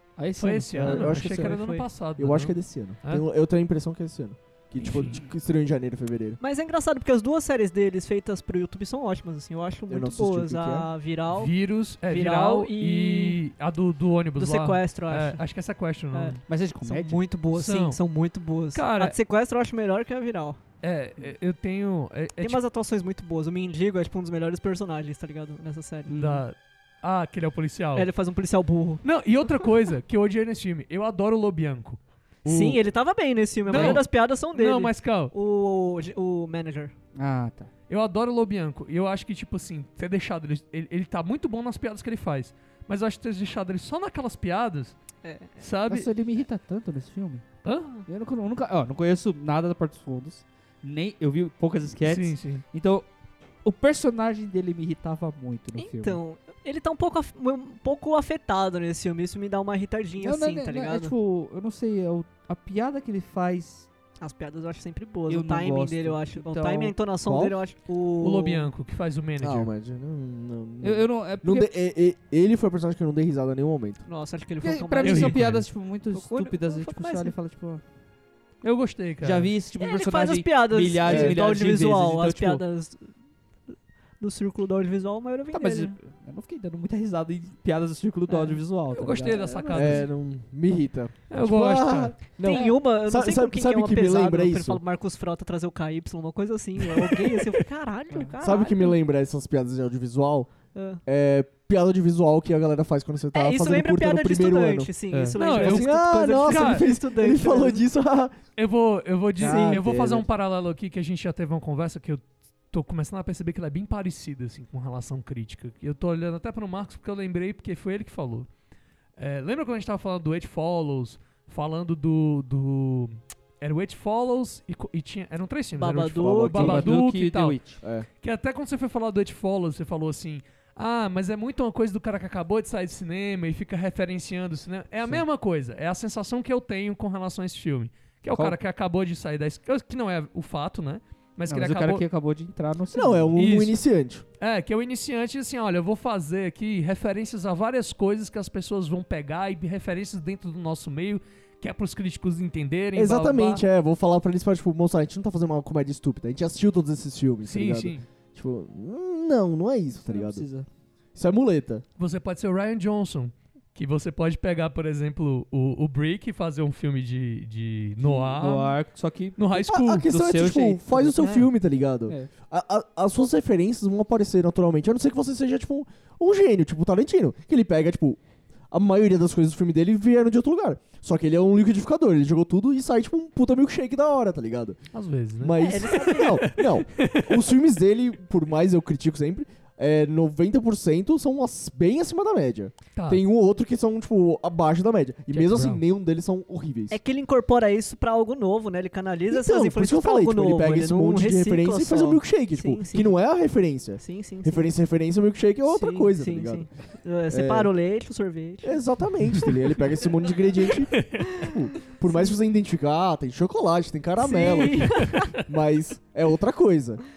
Aí Foi esse eu ano. Eu acho que achei que, sim, era do foi. ano passado. Eu né? acho que é desse ano. É? Tenho- eu tenho a impressão que é desse ano. Que, tipo, Enfim. de- estreou em janeiro, fevereiro. Mas é engraçado porque as duas séries deles feitas pro YouTube são ótimas, assim. Eu acho não muito assisti, o boas. que que a Viral Vírus, é, Viral viral, e... a do, do ônibus do lá. Sequestro, eu É, acho. acho que é sequestro, não. É. Mas é de São comédia? muito boas, sim, São. são muito boas. Cara- a de sequestro eu acho melhor que a viral. É, é, eu tenho. É, é Tem tipo umas atuações muito boas. O Mendigo é tipo um dos melhores personagens, tá ligado? Nessa série. da- Ah, aquele é o policial. É, Ele faz um policial burro. Não, e outra coisa que eu odiei nesse filme, eu adoro o Lobianco. O- Sim, ele é um tava bem nesse filme. A Não. maioria das piadas são dele. Não, mas calma, O, o manager. Ah, tá. eu adoro o Lobianco. E eu acho que, tipo assim, ter deixado ele, ele. Ele tá muito bom nas piadas que ele faz. Mas eu acho que ter deixado ele só naquelas piadas, É. sabe? Nossa, ele me irrita tanto nesse filme. Hã? Eu nunca, eu nunca- ó, não conheço nada da Porta dos Fundos. Nem, eu vi poucas sketches. Sim, sim. Então, o personagem dele me irritava muito no filme. Então, ele tá um pouco, af- um pouco afetado nesse filme. Isso me dá uma irritadinha, Eu não- assim, não- tá não- ligado? É tipo, eu não sei, é o- a piada que ele faz. As piadas eu acho sempre boas. Eu o não timing gosto. dele eu acho. O Então, timing e a entonação qual? dele eu acho. O, O Lobianco, que faz o manager. Não, mas não. não, não. Eu, eu não. É porque, Não dei- e- e- ele foi o personagem que eu não dei risada em nenhum momento. Nossa, acho que ele foi o porque tão pra mais- mim são ri. piadas, tipo, muito é Eu- eu- estúpidas. eu- e, eu- tipo, eu- você olha e fala, tipo, Eu gostei, cara. já vi esse tipo de Ele faz as personagem piadas milhares e do milhares de audiovisual, vezes, então, as tipo- piadas do círculo do audiovisual, a maioria vem Tá, mas dele. eu eu não fiquei dando muita risada em piadas do círculo do É. audiovisual. tá Eu gostei ligado? dessa sacada. É, não. Me irrita. Eu Tipo, gosto, ah, cara. Não, Tem uma, eu não Sabe- sei sabe- com quem sabe que é uma que me pesada, lembra eu isso? falo Marcos Frota trazer o KY, uma coisa assim, ou alguém assim, eu falo, caralho, caralho. sabe o que me lembra essas piadas de audiovisual? É. É piada de visual que a galera faz quando você tá É, isso fazendo lembra curta piada no de primeiro estudante, ano. sim, É. isso Não, lembra eu- assim, Ah, coisa de nossa, cara, ele, fez, estudante, ele falou né? disso. ah. Eu vou, eu vou dizer, Ah, eu vou Deus. fazer um paralelo aqui que a gente já teve uma conversa que eu tô começando a perceber que ela é bem parecida assim com relação crítica. E Eu tô olhando até pro Marcos porque eu lembrei porque foi ele que falou. É, lembra quando a gente tava falando do It Follows, falando do, do era o It Follows e, co- e tinha eram três filmes, era o It Babadook. Babadook, Babadook e e The tal. Witch. É. Que até quando você foi falar do It Follows, você falou assim: Ah, mas é muito uma coisa do cara que acabou de sair do cinema e fica referenciando o cinema. É a Sim. mesma coisa, é a sensação que eu tenho com relação a esse filme. Que é o Qual- cara que acabou de sair da es- Que não é o fato, né? Mas Não, que mas ele o cara acabou. que acabou de entrar no cinema. Não, é um, um Isso. iniciante. É, que é o iniciante, assim, olha, eu vou fazer aqui referências a várias coisas que as pessoas vão pegar e referências dentro do nosso meio, que é pros críticos entenderem. blá, blá, blá. Exatamente, é. Vou falar pra eles pra, tipo, mostrar, a gente não tá fazendo uma comédia estúpida. A gente assistiu todos esses filmes, Sim, tá ligado? sim. Tipo, não, não é isso, tá Não ligado? precisa. Isso é muleta. Você pode ser o Ryan Johnson, que você pode pegar, por exemplo, o, o Brick e fazer um filme de, de noir, No ar, só que. no high school. A, a questão do é, seu tipo, jeito. faz o seu É. filme, tá ligado? É. A- a- as suas um referências vão aparecer naturalmente. A não ser que você seja, tipo, um gênio, tipo o Tarantino. Que ele pega, tipo, a maioria das coisas do filme dele vieram de outro lugar. Só que ele é um liquidificador, ele jogou tudo e sai tipo um puta milkshake da hora, tá ligado? Às vezes, né? Mas. não, não. Os filmes dele, por mais eu critico sempre, é, 90% são as- bem acima da média. Tá. Tem um ou outro que são, tipo, abaixo da média. E Jack mesmo assim, Brown. nenhum deles são horríveis. É que ele incorpora isso pra algo novo, né? Ele canaliza Então, essas por isso influências que eu pra falei, algo tipo, ele novo. pega esse não monte de recicla referência e faz só. um milkshake, tipo, Sim, sim. que não é a referência. Sim, sim, sim. Referência, referência, milkshake é outra Sim, coisa, sim, tá ligado? sim. É, Separa o leite, o sorvete. Exatamente, tá ligado? Ele pega esse monte de ingrediente, tipo, por mais que você identificar, tem chocolate, tem caramelo, Sim, mas é outra coisa,